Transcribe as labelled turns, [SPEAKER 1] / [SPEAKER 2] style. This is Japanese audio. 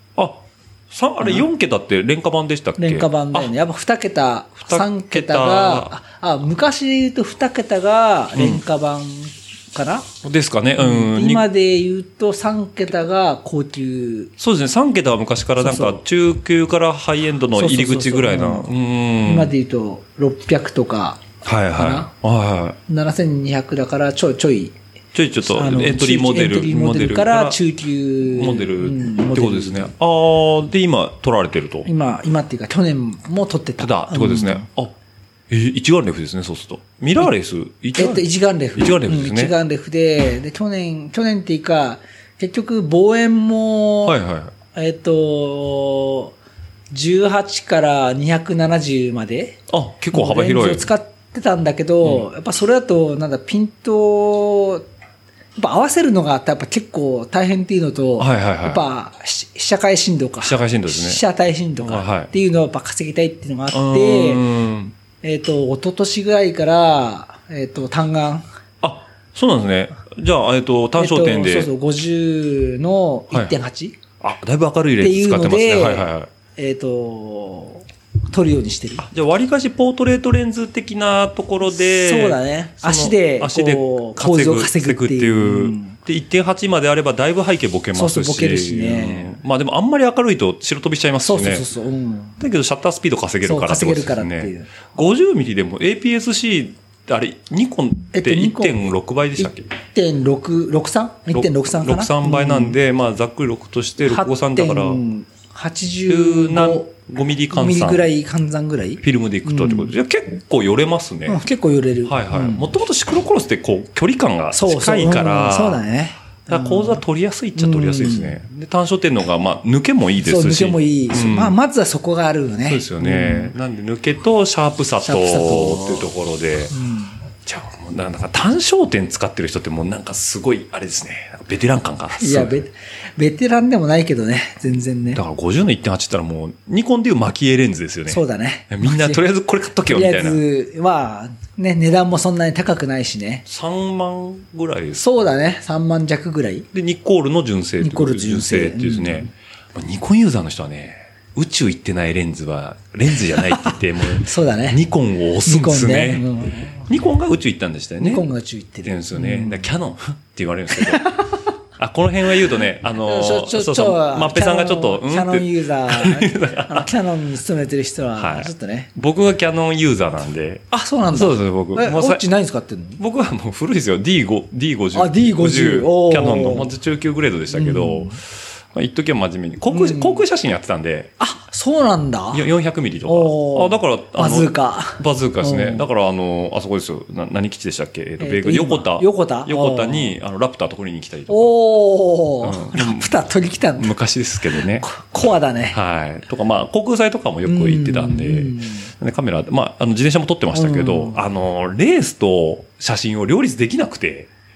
[SPEAKER 1] あ、さあれ4桁って廉価版でしたっけ
[SPEAKER 2] 廉価版だよね。やっぱ2桁、
[SPEAKER 1] 桁
[SPEAKER 2] 3桁が、あ、あ昔で言うと2桁が廉価版かな、
[SPEAKER 1] あですかね。うん。に
[SPEAKER 2] 今で言うと3桁が高級。
[SPEAKER 1] そうですね。3桁は昔からなん
[SPEAKER 2] そう
[SPEAKER 1] か中級からハイエンドの入り口ぐらいな。
[SPEAKER 2] そう
[SPEAKER 1] う。
[SPEAKER 2] そうそうそうん今で言うと600とか
[SPEAKER 1] はいはい。は
[SPEAKER 2] 7200だからちょいちょい
[SPEAKER 1] い。ちょいちょっ
[SPEAKER 2] あ
[SPEAKER 1] と
[SPEAKER 2] の
[SPEAKER 1] エントリーモデ
[SPEAKER 2] エン
[SPEAKER 1] ル。
[SPEAKER 2] トリーモデルから中級
[SPEAKER 1] モデル
[SPEAKER 2] うん
[SPEAKER 1] ってことですね。ああ、で、今、取られてると。
[SPEAKER 2] 今今っていうか去年も取ってた
[SPEAKER 1] ただ、ってことですね。あ、えー、一眼レフですね、そうすると。ミラーレス一
[SPEAKER 2] えっと、一眼レフ。
[SPEAKER 1] 一眼レフですね
[SPEAKER 2] うん一眼レフで、で、去年、去年っていうか、結局、望遠も、
[SPEAKER 1] はいはい。
[SPEAKER 2] えっと、18から270まで、
[SPEAKER 1] あ、結構幅
[SPEAKER 2] レ
[SPEAKER 1] 広
[SPEAKER 2] ン
[SPEAKER 1] い。
[SPEAKER 2] ズを使ってたんだけど、やっぱそれだと、なんだ、ピント、やっぱ合わせるのが、やっぱ結構大変っていうのと、
[SPEAKER 1] はいはいはい
[SPEAKER 2] やっぱ、し被写界深度か。
[SPEAKER 1] 被写界深度ですね
[SPEAKER 2] 被写体深度
[SPEAKER 1] あはい
[SPEAKER 2] か。っていうのをやっぱ稼ぎたいっていうのが
[SPEAKER 1] う
[SPEAKER 2] あって、
[SPEAKER 1] ーん
[SPEAKER 2] えっ、と、一昨年ぐらいから、えっ、と、単眼。
[SPEAKER 1] あ、そうなんですね。じゃあ、えっと、単焦点
[SPEAKER 2] えっ
[SPEAKER 1] で
[SPEAKER 2] と。そうそう、50の1.8、
[SPEAKER 1] あ、だいぶ明るいレンズ使ってます
[SPEAKER 2] っていう
[SPEAKER 1] ね。
[SPEAKER 2] ので
[SPEAKER 1] はいはいはい。
[SPEAKER 2] えっ、と、撮るようにしてる。
[SPEAKER 1] じゃあ、割かしポートレートレンズ的なところで。
[SPEAKER 2] そうだね
[SPEAKER 1] その
[SPEAKER 2] 足で
[SPEAKER 1] 足で
[SPEAKER 2] こう
[SPEAKER 1] 稼ぐ
[SPEAKER 2] 構図を稼ぐっていううん
[SPEAKER 1] で、1.8まであればだいぶ背景ボケますし。
[SPEAKER 2] そうそうボケるしね
[SPEAKER 1] うんまあでも、あんまり明るいと白飛びしちゃいますし
[SPEAKER 2] そう
[SPEAKER 1] ね。
[SPEAKER 2] そうそうそう、うん。
[SPEAKER 1] だけど、シャッタースピード稼げるからってことです
[SPEAKER 2] そう稼げるからってい
[SPEAKER 1] ね
[SPEAKER 2] う。
[SPEAKER 1] 50ミリでも APS-C、あれ、ニコンって
[SPEAKER 2] ニコン
[SPEAKER 1] 1.6倍でしたっけ
[SPEAKER 2] 1.63?1.63 かな
[SPEAKER 1] 63倍なんで、まあ、ざっくり6として653だから、
[SPEAKER 2] 85
[SPEAKER 1] 17ミリ換
[SPEAKER 2] ミリ
[SPEAKER 1] 算。
[SPEAKER 2] ぐらい換算ぐらい、
[SPEAKER 1] フィルムでいくとってことで、いや結構寄れますね。
[SPEAKER 2] うん、結構揺れる。
[SPEAKER 1] はいはい。
[SPEAKER 2] うん
[SPEAKER 1] もともとシクロクロスってこう、距離感が
[SPEAKER 2] そうそう
[SPEAKER 1] 近いから、
[SPEAKER 2] うんそうだね。
[SPEAKER 1] だから構図は取りやすいっちゃ取りやすいですね。で、単焦点の方が、まあ、抜けもいいですし。
[SPEAKER 2] そう、抜けもいい、
[SPEAKER 1] うん
[SPEAKER 2] そうまあ、まずはそこがあるよね。
[SPEAKER 1] そうですよね。なんで、抜けとシャープさと、っ
[SPEAKER 2] シ
[SPEAKER 1] て
[SPEAKER 2] ャープさと
[SPEAKER 1] いうところで。じゃあ、もうなんか単焦点使ってる人ってもうなんかすごい、あれですね。なんかベテラン感がすご
[SPEAKER 2] いや、ベ、ベテランでもないけどね、全然ね
[SPEAKER 1] だ。から50の1.8って言ったらもう、ニコンでいう巻き絵レンズですよね。
[SPEAKER 2] そうだね。
[SPEAKER 1] みんなとりあえずこれ買っとけ
[SPEAKER 2] と
[SPEAKER 1] よ、
[SPEAKER 2] り
[SPEAKER 1] み
[SPEAKER 2] あ
[SPEAKER 1] た
[SPEAKER 2] え
[SPEAKER 1] いな。
[SPEAKER 2] ずは、ね、値段もそんなに高くないしね。
[SPEAKER 1] 3万ぐらいです
[SPEAKER 2] そうだね、3万弱ぐらい。
[SPEAKER 1] で、ニコールの純正ってことで
[SPEAKER 2] ニコール純正
[SPEAKER 1] っていうですね。まあニコンユーザーの人はね、宇宙行ってないレンズは、レンズじゃないって言って、もう、
[SPEAKER 2] そうだね
[SPEAKER 1] ニコンを押すんですね。
[SPEAKER 2] ニコンね
[SPEAKER 1] ニコンが宇宙行ったんでしたよね。
[SPEAKER 2] ニコンが宇宙行って
[SPEAKER 1] っ
[SPEAKER 2] る
[SPEAKER 1] てるんですよね。だからキャノン って言われるんですけど。 あ、この辺は言うとね、あのー、
[SPEAKER 2] ちょちょ
[SPEAKER 1] そう
[SPEAKER 2] ち
[SPEAKER 1] そう、
[SPEAKER 2] ょ
[SPEAKER 1] マッペさんがちょっと、
[SPEAKER 2] キャノンキャノンユーザ ー、あのキャノンに勤めてる人
[SPEAKER 1] は
[SPEAKER 2] は、
[SPEAKER 1] い
[SPEAKER 2] ちょっとね。
[SPEAKER 1] 僕がキャノンユーザーなんで、
[SPEAKER 2] あ、そうなんだ。
[SPEAKER 1] そうです僕
[SPEAKER 2] え
[SPEAKER 1] も
[SPEAKER 2] ウ
[SPEAKER 1] う
[SPEAKER 2] ォ
[SPEAKER 1] さ
[SPEAKER 2] ッチ何使ってんの
[SPEAKER 1] 僕はもう古いですよ。D5、D50。
[SPEAKER 2] あ D50 おー
[SPEAKER 1] キャノンの、本当中級グレードでしたけど、まあ、一時は真面目に。航空、航空写真やってたんで、
[SPEAKER 2] あ、そうなんだ。
[SPEAKER 1] よ400ミリとか。
[SPEAKER 2] おー
[SPEAKER 1] あ、だから、あの
[SPEAKER 2] バズーカ。
[SPEAKER 1] バズーカです
[SPEAKER 2] う
[SPEAKER 1] ね。
[SPEAKER 2] ん
[SPEAKER 1] だから、あの、あそこですよ。な何基地でしたっけえっと、
[SPEAKER 2] えーと
[SPEAKER 1] 米軍、
[SPEAKER 2] 今
[SPEAKER 1] 横田。
[SPEAKER 2] 横田
[SPEAKER 1] 横田に、あの、ラプターとこりに来たりと
[SPEAKER 2] おー、
[SPEAKER 1] うん
[SPEAKER 2] ラプター取り来たん
[SPEAKER 1] か。
[SPEAKER 2] だ。
[SPEAKER 1] 昔ですけど ね。
[SPEAKER 2] ココアだね。
[SPEAKER 1] はい。とか、まあ、航空祭とかもよく行ってたん
[SPEAKER 2] う
[SPEAKER 1] で
[SPEAKER 2] ん、
[SPEAKER 1] でカメラ、まあ、あの、自転車も撮ってましたけど、あの、レースと写真を両立できなくて、